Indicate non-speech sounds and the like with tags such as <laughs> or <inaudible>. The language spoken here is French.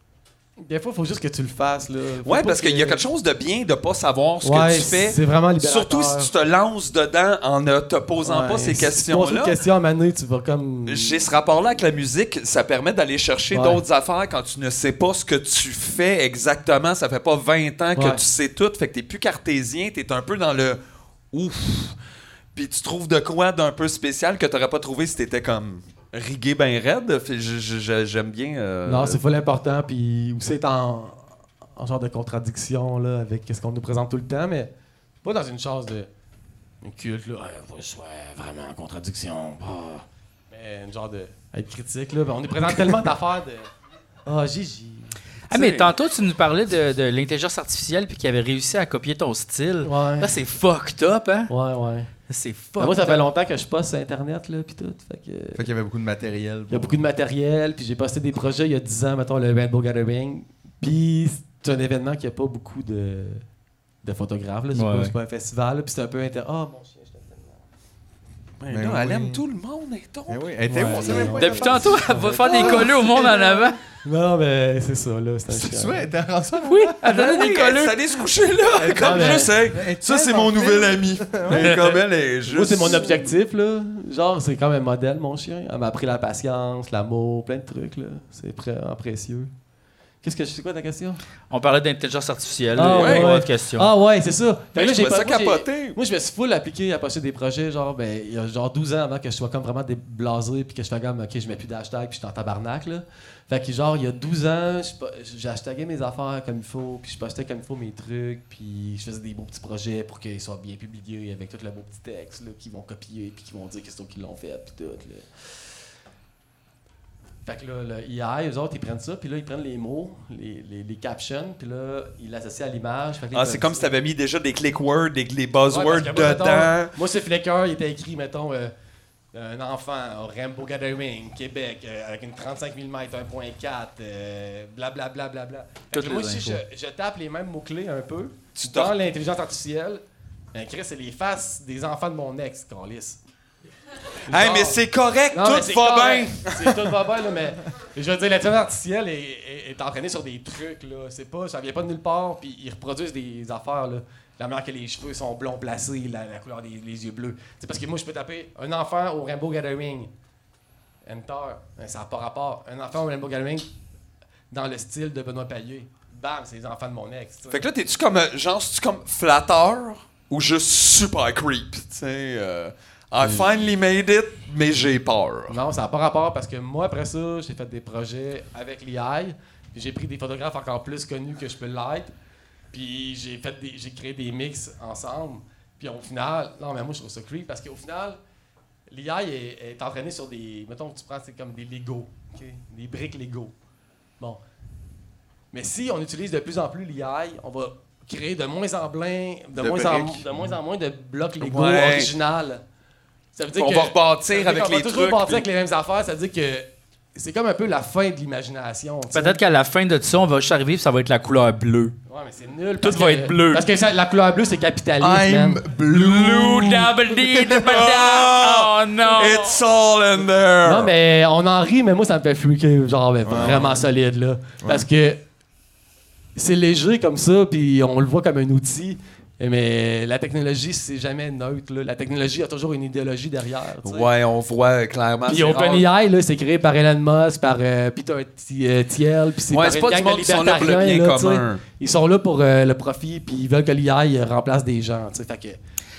Des fois, il faut juste que tu le fasses, là. Faut Ouais, pas parce que- qu'il y a quelque chose de bien de pas savoir ce Ouais, que tu fais. c'est vraiment libérateur. Surtout si tu te lances dedans en ne te posant pas Ouais, ces si tu te poses une questions-là. question à Mané, tu vas comme... J'ai ce rapport-là avec la musique, ça permet d'aller chercher Ouais. d'autres affaires quand tu ne sais pas ce que tu fais exactement. Ça fait pas 20 ans que Ouais. tu sais tout, fait que t'es plus cartésien, t'es un peu dans le ouf. Puis tu trouves de quoi d'un peu spécial que t'aurais pas trouvé si t'étais comme rigué ben raide. Fait que je- je- je- J'aime bien. euh, Non, c'est full important, puis aussi c'est en, en genre de contradiction là, avec ce qu'on nous présente tout le temps, mais pas dans une chose de un culte, là, Ouais, faut que je sois vraiment en contradiction. bah. Mais une genre de être critique, là. On nous présente tellement d'affaires de Ah, Gigi. Ah, mais tantôt, tu nous parlais de, de l'intelligence artificielle puis qui avait réussi à copier ton style. Ouais. Là, c'est fucked up, hein? Ouais, ouais. C'est fucked Mais moi, ça fait up. longtemps que je poste sur Internet, là, puis tout. Fait que. Fait qu'il y avait beaucoup de matériel. Il y a beaucoup de matériel, puis j'ai posté des projets il y a 10 ans, mettons le Rainbow Gathering. Puis c'est un événement qui a pas beaucoup de, de photographes, là. C'est Ouais, pas, ouais. c'est pas un festival, là, puis c'est un peu inter. Ah, mon chien, je t'aime tellement. Ben Ben là, elle oui. aime tout le monde, elle tombe. Ben oui, elle était où? On sait même pas Depuis qu'elle tantôt, elle va faire des colleux au monde en avant. Non, mais c'est ça, là. <laughs> C'est un parle. chien. Tu vois, elle était en train <laughs> Oui, elle Ben donnait Oui, des elle colleux. s'est allée se coucher là, comme mais- je sais. Ça, c'est mon nouvel <laughs> ami. Mais comme elle est juste. Moi, c'est mon objectif, là. Genre, c'est comme un modèle, mon chien. Elle m'a appris la patience, l'amour, plein de trucs, là. C'est vraiment précieux. Qu'est-ce que je sais quoi ta question? On parlait d'intelligence artificielle. Ah, il y a ouais. pas de question. Ah ouais, c'est ça. Fait que Mais là, je j'ai trouvais pas- ça moi, j'ai- capoté. Moi, je me suis full appliqué à poster des projets, genre, ben, il y a genre 12 ans avant que je sois comme vraiment déblasé, puis que je fais comme, ok, je mets plus d'hashtag, puis je suis en tabarnak, là. Fait que, genre, il y a 12 ans, je po- j'ai hashtagué mes affaires comme il faut, puis je postais comme il faut mes trucs, puis je faisais des beaux petits projets pour qu'ils soient bien publiés avec tout le beau petit texte, là, qu'ils vont copier, puis qu'ils vont dire qu'est-ce qu'ils l'ont fait, puis tout, là. Fait que là, le AI, eux autres, ils prennent ça, puis là, ils prennent les mots, les, les, les captions, puis là, ils l'associent à l'image. Fait que là, Ah, ils c'est peuvent- comme si t'avais mis déjà des click words, des, des Ouais, buzzwords parce que moi, mettons, dedans. moi, sur Flickr, il était écrit, mettons, euh, un enfant, Rambo Gathering, Québec, euh, avec une 35 mm, 1.4, euh, blablabla. Bla, bla, bla. Fait que Toutes Moi les aussi, infos. je, je tape les mêmes mots-clés un peu Tu dans t'en- l'intelligence artificielle. Ben, Chris, c'est les faces des enfants de mon ex, qu'on lisse. Hey, mais c'est correct, Non, mais tout c'est va bien. correct. <laughs> C'est tout va bien, là, mais je veux dire, l'intelligence artificielle est, est, est entraînée sur des trucs, là. C'est pas, ça vient pas de nulle part, puis ils reproduisent des affaires, là. La manière que les cheveux sont blonds placés, la, la couleur des les yeux bleus. C'est parce que moi, je peux taper un enfant au Rainbow Gathering. Enter. Ben, ça n'a pas rapport. Un enfant au Rainbow Gathering dans le style de Benoît Payet. Bam, c'est les enfants de mon ex. tu sais. Fait que là, t'es-tu comme. euh, Genre, tu comme flatteur ou juste super creep? Tu sais, euh, I finally made it, mais j'ai peur. Non, ça n'a pas rapport parce que moi, après ça, j'ai fait des projets avec l'IA. puis J'ai pris des photographes encore plus connus que je peux l'être. Puis j'ai fait des, j'ai créé des mix ensemble. Puis au final, non, mais moi, je trouve ça creep parce qu'au final, l'IA est, est entraînée sur des. Mettons, que tu prends, c'est comme des Lego, ok? des briques Lego. Bon. Mais si on utilise de plus en plus l'IA, on va créer de moins en moins, de, De moins, en, briques. de moins en moins de blocs Lego Ouais. original. Ça veut dire On que- va ça veut rebâtir dire avec qu'on va les toujours trucs. bâtir puis- avec les mêmes affaires, ça veut dire que c'est comme un peu la fin de l'imagination. tu sais. Peut-être qu'à la fin de tout ça, on va juste arriver et ça va être la couleur bleue. Ouais, mais c'est nul. Tout parce va que- être bleu. Parce que ça- la couleur bleue, c'est capitaliste, I'm man. Blue double D double <laughs> D. Oh non! It's all in there. Non, mais on en rit, mais moi, ça me fait freaker, genre, mais vraiment solide, là. Parce que c'est léger comme ça, puis on le voit comme un outil. Mais la technologie, c'est jamais neutre. là. La technologie a toujours une idéologie derrière. tu sais. Ouais, on voit clairement. Puis c'est rare. OpenAI, là, c'est créé par Elon Musk, par euh, Peter T- euh, Thiel, puis c'est Ouais, par c'est une pas gang du de monde qui sont là pour le libertariens, bien là, tu sais. commun. Ils sont là pour euh, le profit, puis ils veulent que l'IA remplace des gens, tu sais. Fait que.